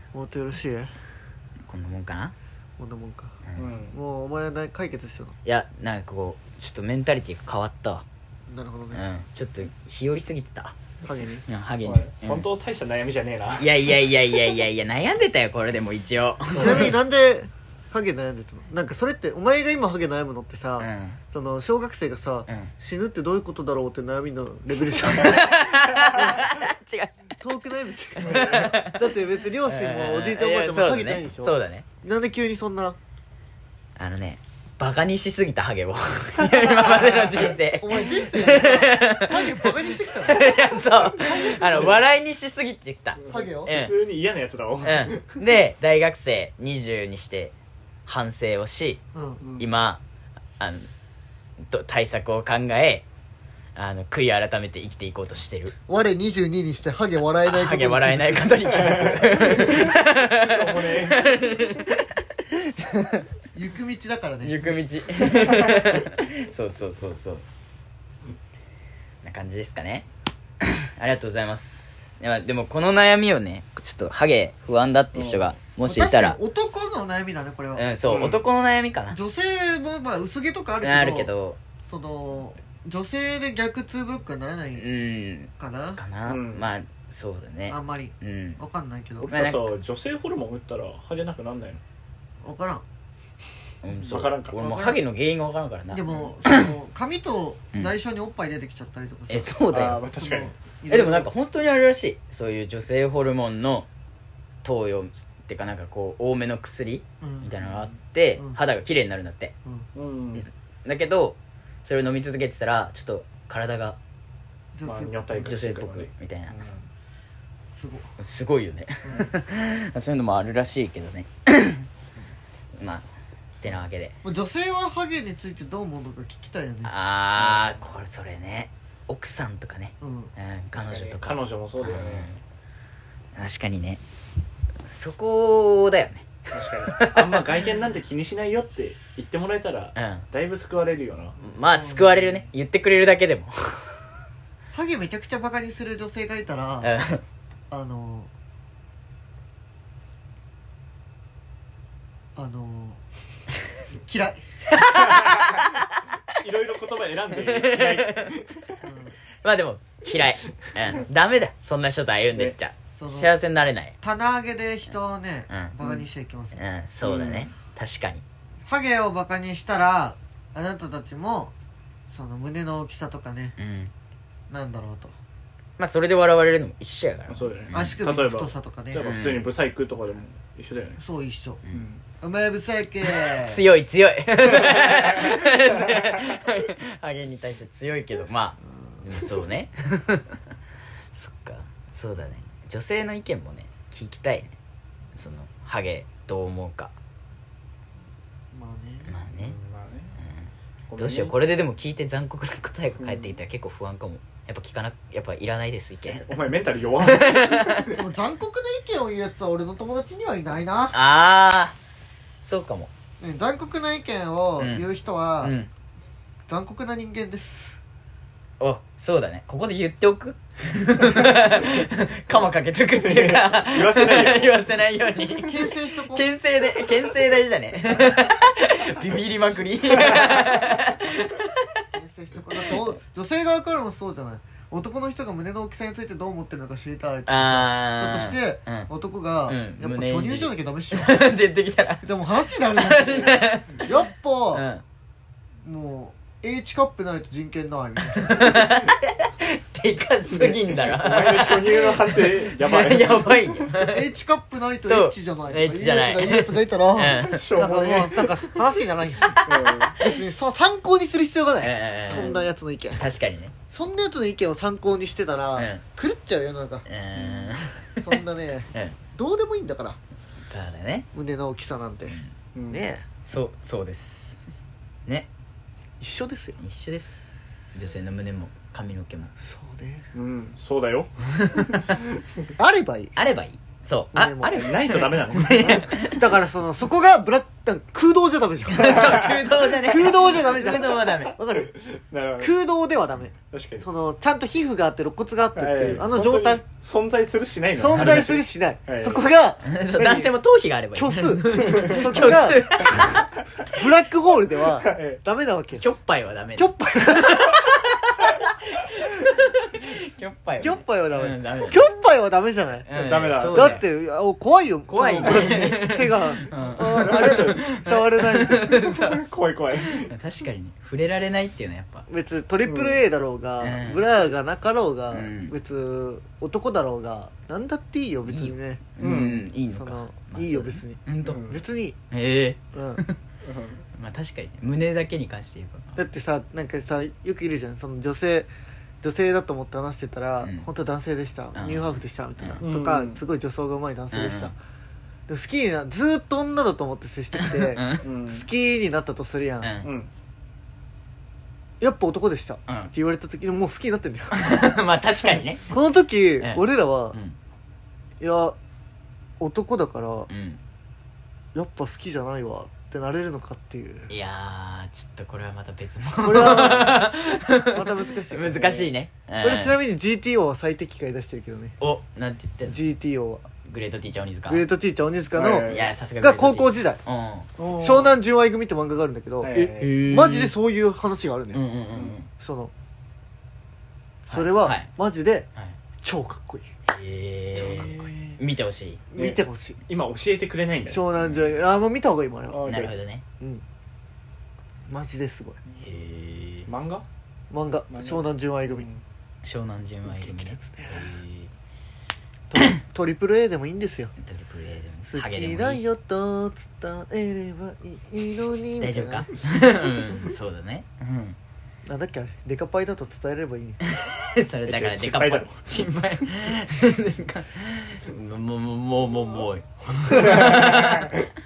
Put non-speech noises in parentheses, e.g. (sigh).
もっとよろしいこんなもんかなこんなもんかうんもうお前は何解決したのいやなんかこうちょっとメンタリティが変わったわ、なるほどうね、ん、ちょっと日和すぎてたハゲにうんハゲに、うん本当大した悩みじゃねえないやいやいやいやいやいや悩んでたよこれでも一応ちなみに (laughs) なんでハゲ悩んでたのなんかそれってお前が今ハゲ悩むのってさ、うんその小学生がさ、うん死ぬってどういうことだろうって悩みのレベ (laughs) ルじゃん違う遠くない別にだって別に両親もおじいちゃんおばあちゃんもハゲないでしょそうだねそうだねなんで急にそんなあのねバカにしすぎたハゲを (laughs) 今までの人生お前人生ハゲバカにしてきた (laughs) のいや (laughs) そうあの笑いにしすぎてきたハゲをうん普通に嫌なやつだろうんで大学生20にして反省をしうん今あのと対策を考えあの悔い改めて生きていこうとしてる我22にしてハゲ笑えないことハゲ笑えないいことに気づくしょうもねえ行く道だからね行く道 (laughs) そうそうそうそうな感じですかねありがとうございますいやでもこの悩みをねちょっとハゲ不安だっていう人がもしいたら確かに男の悩みだねこれは、うんそう、うん男の悩みかな女性もまあ薄毛とかあるけどあるけどその女性で逆痛ブロックにならなういんかな、かな、うんまあそうだねあんまりうんわかんないけどまあな俺んらかさ女性ホルモン打ったらハゲなくなんないのわからんうんそうわからんか俺もうわからハんゲの原因が分からんからなでもその髪とうん内緒におっぱい出てきちゃったりとかさえそうだあーよまあ確かにそのえでもなんか本当にあるらしいそういう女性ホルモンの投与ってかなんかこう多めの薬うんみたいなのがあって、うん肌が綺麗になるんだってうんうんだけどそれを飲み続けてたらちょっと体が女まあ性女体化女して性っくぽるくみたいな、すごいす (laughs) ごいよね、そういうのもあるらしいけどねまあてなわけで女性はハゲについてどう思うのか聞きたいよねああこれそれね奥さんとかね、うんうん、彼女とか彼女もそうだよねうん確かにねそこだよね確かにあんま外見なんて気にしないよって言ってもらえたらうんだいぶ救われる (laughs) よなまあ救われるね言ってくれるだけでもハゲめちゃくちゃバカにする女性がいたら、うあのあの嫌い、いろいろ言葉選んで嫌 (laughs) いうんんまあでも嫌い、うん、ダメだそんな人と歩んでっちゃ、そ (laughs) の幸せになれない棚上げで人をね、うんバカにしちゃいけません、うんそうだね、確かにハゲをバカにしたらあなたたちもその胸の大きさとかねうんなんだろうとまあそれで笑われるのも一緒やからそうだよね足首例えのば太さとかね例えば普通にブサイクとかでも一緒だよねそう一緒うんお前不細工 (laughs) 強い強いハゲに対して強いけどまあでもそうね (laughs) そっかそうだね女性の意見もね聞きたいねそのハゲどう思うかまあねまあね、まあねうんごめんねどうしようこれででも聞いて残酷な答えが返ってきたら結構不安かもやっぱ聞かなやっぱいらないです意 (laughs) 見お前メンタル弱い確かでも残酷な意見を言うやつは俺の友達にはいないな、ああそうかもね残酷な意見を言う人は、うん残酷な人間 (laughs) ですおそうだねここで言っておく鎌かけとくっていうか言わせないよう (laughs) に言わせないように形成しとこう牽制で牽制大事だね (laughs) ビビりまく (laughs) り形成しとこうだってお女性側からもそうじゃない男の人が胸の大きさについてどう思ってるのか知りたいってああだとして、男が、うんやっぱ胸い巨じり乳じゃなきゃダメっしょうん、 (laughs) 出てき (laughs) たらでも話になるじ (laughs) ゃないやっうぱ、んもう H カップないと人権ないみたいなでかすぎんだお前のろ巨乳の判 (laughs) 定やば (laughs) いやばいよ H カップないとそう H じゃないとか H じゃないいやつがいいやつがいたら、んなんかしょうももうねなんか話にならんよえ別にそう参考にする必要がない、えーそんなやつの意見確かにねそんなやつの意見を参考にしてたら、うん狂っちゃうよなんかうーんそんなねうんどうでもいいんだからそうだね胸の大きさなんてうんねえそうそうですね一緒ですよ一緒です女性の胸も髪の毛もそうねうんそうだよあればいい (laughs) あればいいそうあ胸もあれ (laughs) ばないとダメなのだからそのそこがブラッなんか空洞じゃダメ (laughs) じゃんそう空洞じゃね空洞じゃダメじゃん空洞はダ (laughs) メわかるなるほど空洞ではダメ確かにそのちゃんと皮膚があって肋骨があってっていう、はいあの状態存在するしないの存在するしない、はいそこが (laughs) そう男性も頭皮があればいい虚数そこがブラックホールでははいダメなわけきょっぱいはダメきょっぱいきょっぱいはねきょっぱいはダメうんダメきょっぱいはダメじゃない、うんダメだそうだよっていやお怖いよ怖いねその (laughs) 手が、ああれ触れない (laughs) 怖い怖い確かにね触れられないっていうのはやっぱ別にトリプル A だろうが、うんブラがなかろうが、うん別男だろうがなんだっていいよ別にねううんんいいのそかの、まあいいよそうだね別に本当うん別に、ええうん、うまあ確かにね胸だけに関して言えだってさなんかさよくいるじゃんその女性女性だと思って話してたら、うん本当男性でした、んニューハーフでしたみたいな、うんとかうんすごい女装がうまい男性でした、うんでも好きになずーっと女だと思って接してきて、ばうんん好きになったとするやん、ううんんやっぱ男でした、うん (laughs) って言われた時にもう好きになってんだよまあ確かにねこの時、うん俺らはう、んいや男だからやうんっぱ好きじゃないわってなれるのかって (laughs) いういやーちょっとこれはまた別のこれはまた難しい (laughs) 難しいねこれちなみみに GTO は最適解出してるけどねおなんて言ってんの GTO はグレートティーチャー鬼塚グレートティーチャー鬼塚はいのはいいやさすがグレがート高ティー校チ時代ャー「湘南純愛組」って漫画があるんだけどはいうんえマジですそういう話があうるんねうんうんうんそのそれははいマジではい超かっこいいえ超かっー見てほしね見てほしい今教えてくれないんだよ湘南純愛あーもう見た方がいいもんあれはいうなるほどねうんマジですごいへえ漫画漫画「画湘南純愛組」湘南純愛組激烈ねねトリトリプル A でもいいんですよトリプル A でも好ハゲでもいいきだよと伝えればいいのに大丈夫みたいかなうんそうだねうんなんだっけあれデカパイだと伝えれば (laughs) いいねそれだからでかっぽいちんま (laughs) いでかもうもうもうもうもう